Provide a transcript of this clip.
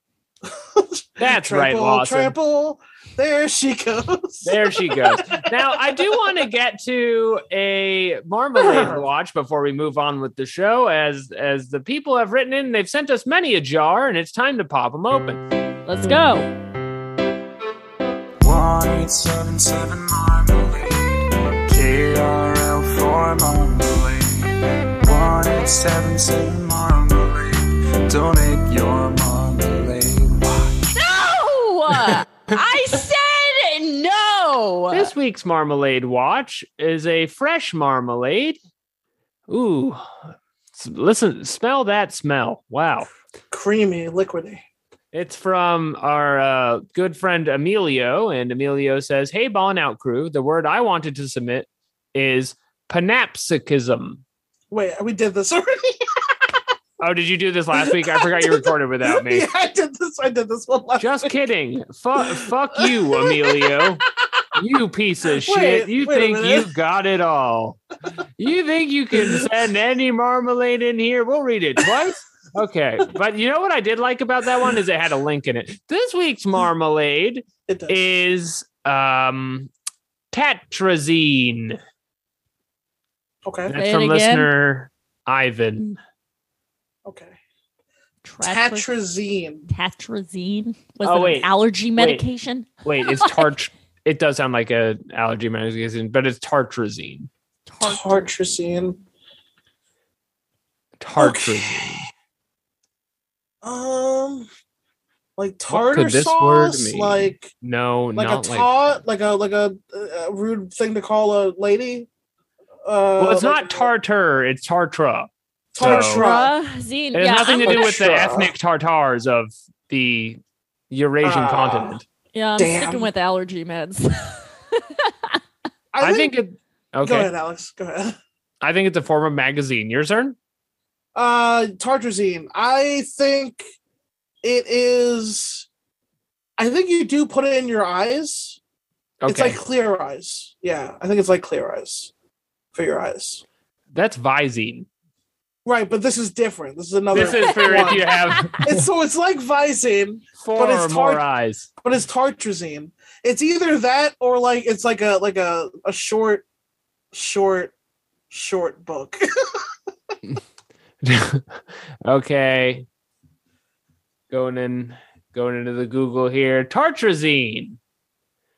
That's right, Trample, Lawson. Trample There she goes. There she goes. now, I do want to get to a marmalade watch before we move on with the show, as as the people have written in, they've sent us many a jar, and it's time to pop them open. Let's go. 1877 Marmalade. KRL for Marmalade. 1877 Marmalade. Donate your Marmalade watch. No! I said no. This week's marmalade watch is a fresh marmalade. Ooh, S- listen, smell that smell! Wow. Creamy, liquidy. It's from our uh, good friend Emilio, and Emilio says, "Hey, Ballin' Out crew. The word I wanted to submit is panapsychism. Wait, we did this already. Oh, did you do this last week? I forgot you recorded without me. yeah, I did this. I did this one last. Just kidding. Fuck, fuck you, Emilio. You piece of shit. Wait, You wait a think minute. you got it all. You think you can send any marmalade in here? We'll read it twice. Okay. But you know what I did like about that one is it had a link in it. This week's marmalade It does. is um tetrazine. okay. Say That's it from again. listener Ivan. Okay. Tetra- Tetrazine. Tetrazine was Oh, it wait. an allergy medication. Wait, it's tart it does sound like a allergy medication, but it's tartrazine. Tartrazine. Tartrazine. Um, like What tartar could this word sauce, mean? like No, like a not like taut, like, a like a, uh rude thing to call a lady. Uh, Well, it's like not tartar, it's tartra. tartra. Tetrazine. It has yeah, nothing I'm to do gonna- with the Tartra. ethnic Tartars of the Eurasian Ah. continent. Yeah, I'm Damn. sticking with allergy meds. I, think, it Go okay. ahead, Alex. Go ahead. I think it's a form of magazine. Your turn? Uh, tartrazine. I think it is. I think you do put it in your eyes. Okay. It's like clear eyes. Yeah, I think it's like clear eyes for your eyes. That's visine. Right, but this is different. This is another. This is for if one. you have It's so it's like Visine, four it's or more tart- eyes. but it's tartrazine. It's either that or like it's like a like a a short, short, short book. okay. Going in going into the Google here. Tartrazine